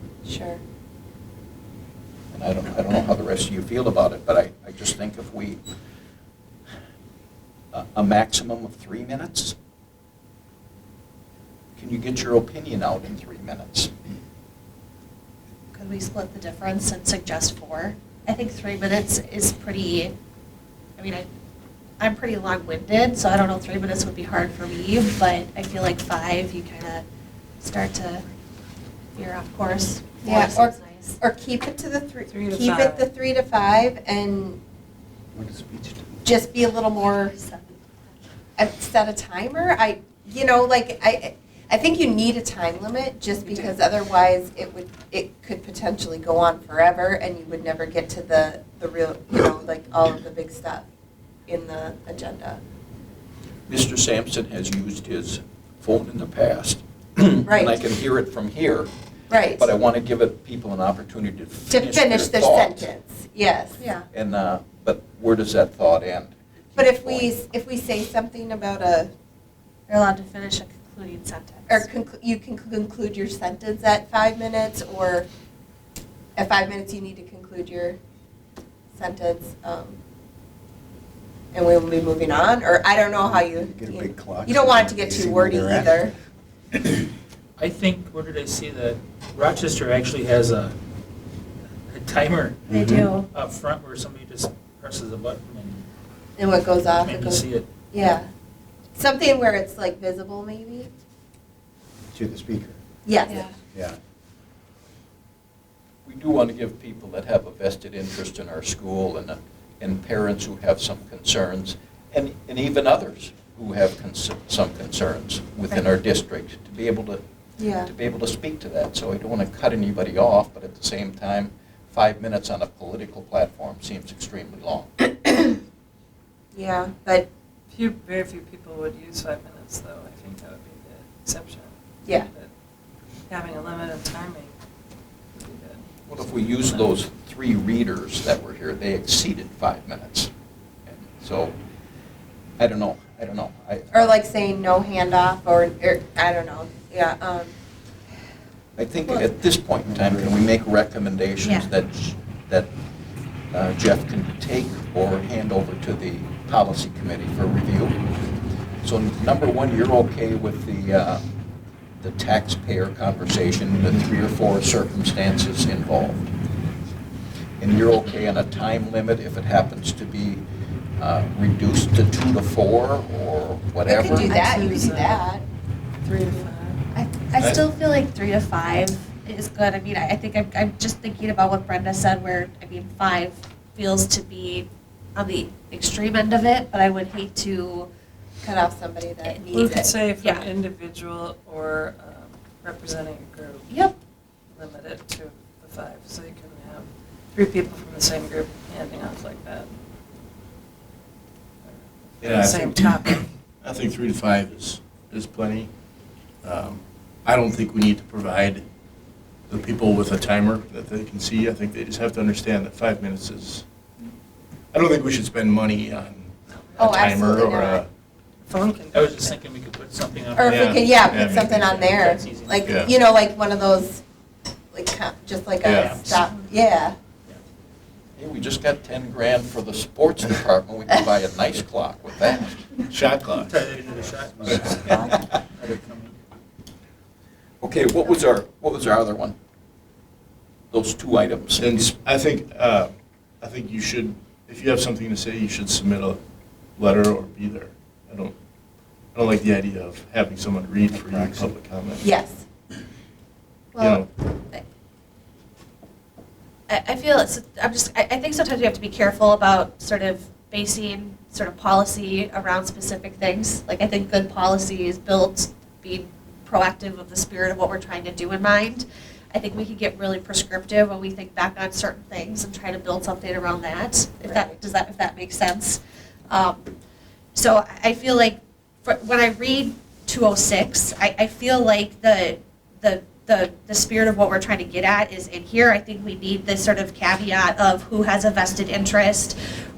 Sure. And I don't, I don't know how the rest of you feel about it, but I, I just think if we, a- a maximum of three minutes? Can you get your opinion out in three minutes? Could we split the difference and suggest four? I think three minutes is pretty, I mean, I, I'm pretty long-winded, so I don't know, three minutes would be hard for me, but I feel like five, you kind of start to veer off course. Four Yeah, or, seems nice. or keep it to the three, Three to keep it five. the three to five and What is speech to? just be a little more, Seven. uh, set a timer. I, you know, like, I, I think you need a time limit just You do. because otherwise it would, it could potentially go on forever and you would never get to the, the real, you know, like all of the big stuff in the agenda. Mr. Sampson has used his phone in the past. And I Right. can hear it from here, Right. but I want to give it- people an opportunity to To finish their finish the thought. sentence, yes. Yeah. And, uh, but where does that thought end? But if we, if we say something about a, You're allowed to finish a concluding sentence. Or conclu- you can conclude your sentence at five minutes, or at five minutes, you need to conclude your sentence. um, And we will be moving on, or I don't know how you. Get a big clock. You don't want it to get too wordy either. I think, where did I see that? Rochester actually has a, a timer They do. up front where somebody just presses a button And what goes off, and it maybe goes, see it. yeah. Something where it's like visible, maybe? To the speaker, Yes. Yeah. yeah. We do want to give people that have a vested interest in our school and, uh, and parents who have some concerns, and, and even others who have cons- some concerns within our district, to be able to, Yeah. to be able to speak to that. So I don't want to cut anybody off, but at the same time, five minutes on a political platform seems extremely long. Yeah, but, Few, very few people would use five minutes, though. I think that would be the exception. Yeah. But Having a limit of timing would be good. Well, if we use those three readers that were here, they exceeded five minutes. And So, I don't know, I don't know. I- or like saying no handoff, or, or, I don't know, yeah. um, I think at this point in time, can we make recommendations Yeah. that, that uh, Jeff can take or hand over to the policy committee for review? So number one, you're okay with the, uh, the taxpayer conversation, the three or four circumstances involved? And you're okay on a time limit if it happens to be uh, reduced to two to four or whatever? You could do that, you could do Absolutely. that. Three to five. I, I still feel like three to five is good. I mean, I, I think I'm, I'm just thinking about what Brenda said, where, I mean, five feels to be on the extreme end of it, but I would hate to, Cut off somebody that needs it. We could say for Yeah. an individual or um, representing a group, yep, limit it to the five, so you can have three people from the same group handing off like that. Yeah, I Same think- topic. I think three to five is, is plenty. Um, I don't think we need to provide the people with a timer that they can see. I think they just have to understand that five minutes is, I don't think we should spend money on a Oh, timer absolutely or not. a. Phone can. I was just thinking we could put something on. Or if we Yeah. could, yeah, Yeah, put maybe something on there, that's easy. like, Yeah. you know, like one of those, like, co- just like a Yeah. stop, yeah. Hey, we just got 10 grand for the sports department, we can buy a nice clock with that. Shot clock. Tie that into the shot. Okay, what was our, what was our other one? Those two items. Since, I think, uh, I think you should, if you have something to say, you should submit a letter or be there. I don't, I don't like the idea of having someone read for you in public comment. Yes. You know, well, I, I feel it's, I'm just, I, I think sometimes we have to be careful about sort of basing sort of policy around specific things. Like, I think good policy is built being proactive of the spirit of what we're trying to do in mind. I think we could get really prescriptive when we think back on certain things and try to build something around that. If that, Right. does that, if that makes sense. Um, so I- I feel like, for, when I read 206, I, I feel like the, the, the, the spirit of what we're trying to get at is in here. I think we need this sort of caveat of who has a vested interest,